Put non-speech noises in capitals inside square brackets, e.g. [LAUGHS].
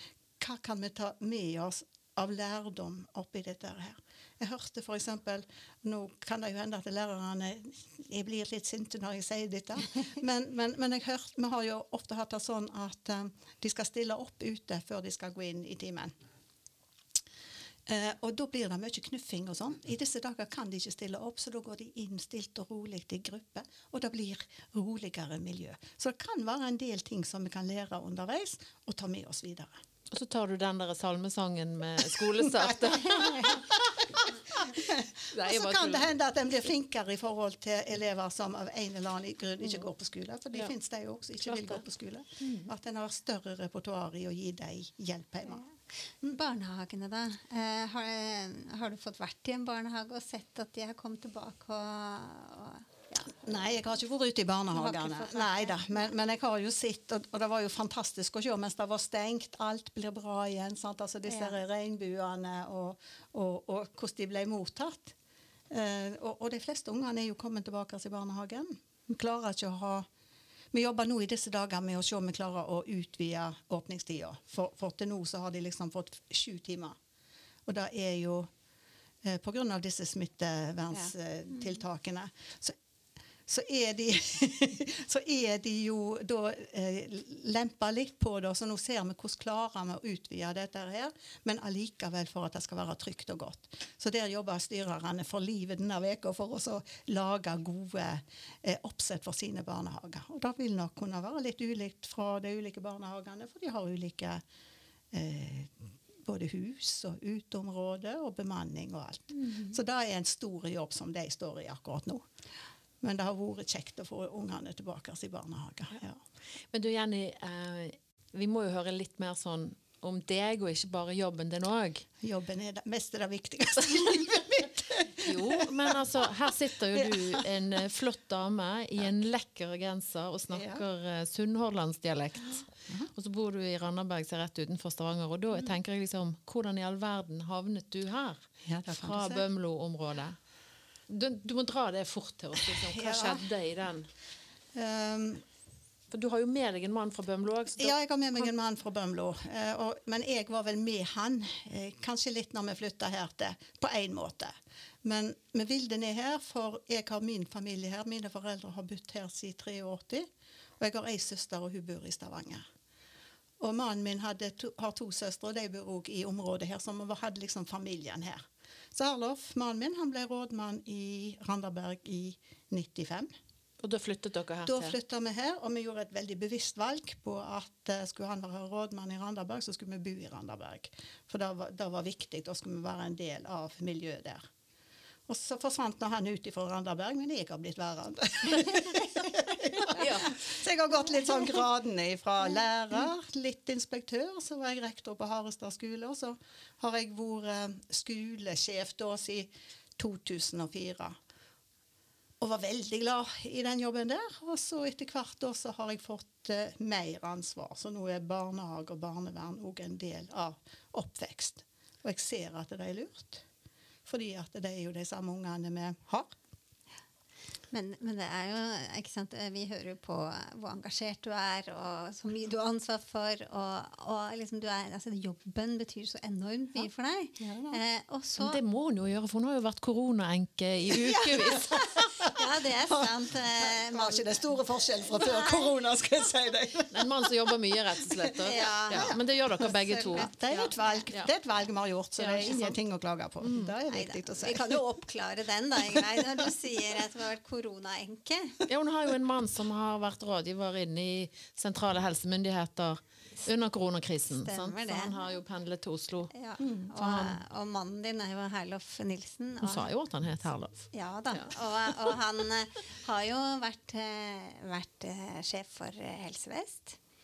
hva kan vi ta med oss av lærdom oppi dette her. Jeg hørte f.eks. Nå kan det jo hende at lærerne jeg blir litt sinte når jeg sier dette, [LAUGHS] men, men, men jeg hørte, vi har jo ofte hatt det sånn at um, de skal stille opp ute før de skal gå inn i timen. Uh, og da blir det mye knuffing og sånn. I disse dager kan de ikke stille opp, så da går de inn stilt og rolig i gruppe, og det blir roligere miljø. Så det kan være en del ting som vi kan lære underveis og ta med oss videre. Og så tar du den der salmesangen med skolestart. [LAUGHS] Og så kan det hende at en blir flinkere i forhold til elever som av en eller annen grunn ikke går på skole. For de Ja. finnes de jo også ikke Klart vil gå på skole. At en har større repertoar i å gi dem hjelp hjemme. Barnehagene, da. Eh, har, har du fått vært i en barnehage og sett at de har kommet tilbake og. Nei, jeg har ikke vært ute i barnehagene. Nei da, men, men jeg har jo sett, og, og det var jo fantastisk å se mens det var stengt. Alt blir bra igjen. sant? Altså Disse Ja. regnbuene og, og, og hvordan de ble mottatt. Eh, og, de fleste ungene er jo kommet tilbake til barnehagen. Vi klarer ikke å ha vi jobber nå i disse dager med å se om vi klarer å utvide åpningstida. For, for til nå så har de liksom fått sju timer. Og det er jo eh, av disse smitteverntiltakene. Så, så, er de, [LAUGHS] så er de jo da eh, lempa litt på det. Så nå ser vi hvordan klarer vi å utvide dette her, men allikevel for at det skal være trygt og godt. Så der jobber styrerne for livet denne veka for å lage gode eh, oppsett for sine barnehager. Og det vil nok kunne være litt ulikt fra de ulike barnehagene, for de har ulike eh, både hus og uteområde og bemanning og alt. Så det er en stor jobb som de står i akkurat nå. Men det har vært kjekt å få ungene tilbake i barnehage. Ja. Men du Jenny, eh, vi må jo høre litt mer sånn om deg, og ikke bare jobben din òg. Jobben er det mest det viktigste i livet mitt. [LAUGHS] Jo, men altså, her sitter jo du, en eh, flott dame, i en lekker genser og snakker ja. sunnhordlandsdialekt. Og så bor du i Randaberg, som er rett utenfor Stavanger. Og da tenker jeg liksom, hvordan i all verden havnet du her? Ja, Fra. Bømlo-området. Du, du må dra det fort til oss. Liksom. Hva [LAUGHS] Ja. skjedde i den? Um, For du har jo med deg en mann fra Bømlo òg. Ja, jeg har med meg en mann fra Bømlo. eh, og- men jeg var vel med han, eh, kanskje litt når vi flytta her til, på én måte. Men vi ville ned her, for jeg har min familie her. Mine foreldre har bodd her siden 83. Og jeg har ei søster, og hun bor i Stavanger. Og mannen min to, har to søstre, og de bor òg i området her, så vi hadde liksom familien her. Så Arlof, mannen min, han ble rådmann i Randaberg i 95. Og da flyttet dere her Da flytta vi her, og vi gjorde et veldig bevisst valg på at uh, skulle han være rådmann i Randaberg, så skulle vi bo i Randaberg. For det var, det var viktig. Da skulle vi være en del av miljøet der. Og så forsvant nå han ut fra Randaberg, men jeg har blitt værende. [LAUGHS] Ja. Så jeg har gått litt sånn gradene fra lærer, litt inspektør, så var jeg rektor på Harestad skole, og så har jeg vært skolesjef da siden 2004. Og var veldig glad i den jobben der. Og så etter hvert år så har jeg fått uh, mer ansvar. Så nå er barnehage og barnevern òg en del av oppvekst. Og jeg ser at det er lurt. Fordi at det er jo de samme ungene vi har. Men, men det er jo, ikke sant, vi hører jo på hvor engasjert du er, og så mye du har ansvar for. Og, og liksom du er, altså jobben betyr så enormt mye for deg. Ja da. eh, og så, Men det må hun jo gjøre, for hun har jo vært koronaenke i [LAUGHS] ukevis. [LAUGHS] ja, det er sant. Man... Det var ikke det store forskjell fra før korona, skal jeg si deg. [LAUGHS] En mann som jobber mye, rett og slett. Ja. Ja, men det gjør dere begge to. Det er et valg, det er et valg vi har gjort, så det er ingenting å klage på. Det er Neida. viktig å si. Vi kan jo oppklare den, da. Ingrid, Når du sier at du har vært koronaenke. [LAUGHS] Ja, hun har jo en mann som har vært rådgiver inne i sentrale helsemyndigheter under koronakrisen. Stemmer sant? det. For han har jo pendlet til Oslo. Ja. Mm. Og, og mannen din er jo Herlof Nilsen. Hun og- sa jo at han het Herlof. Ja da. Og, og han eh, har jo vært, eh, vært eh, sjef for Helse Vest.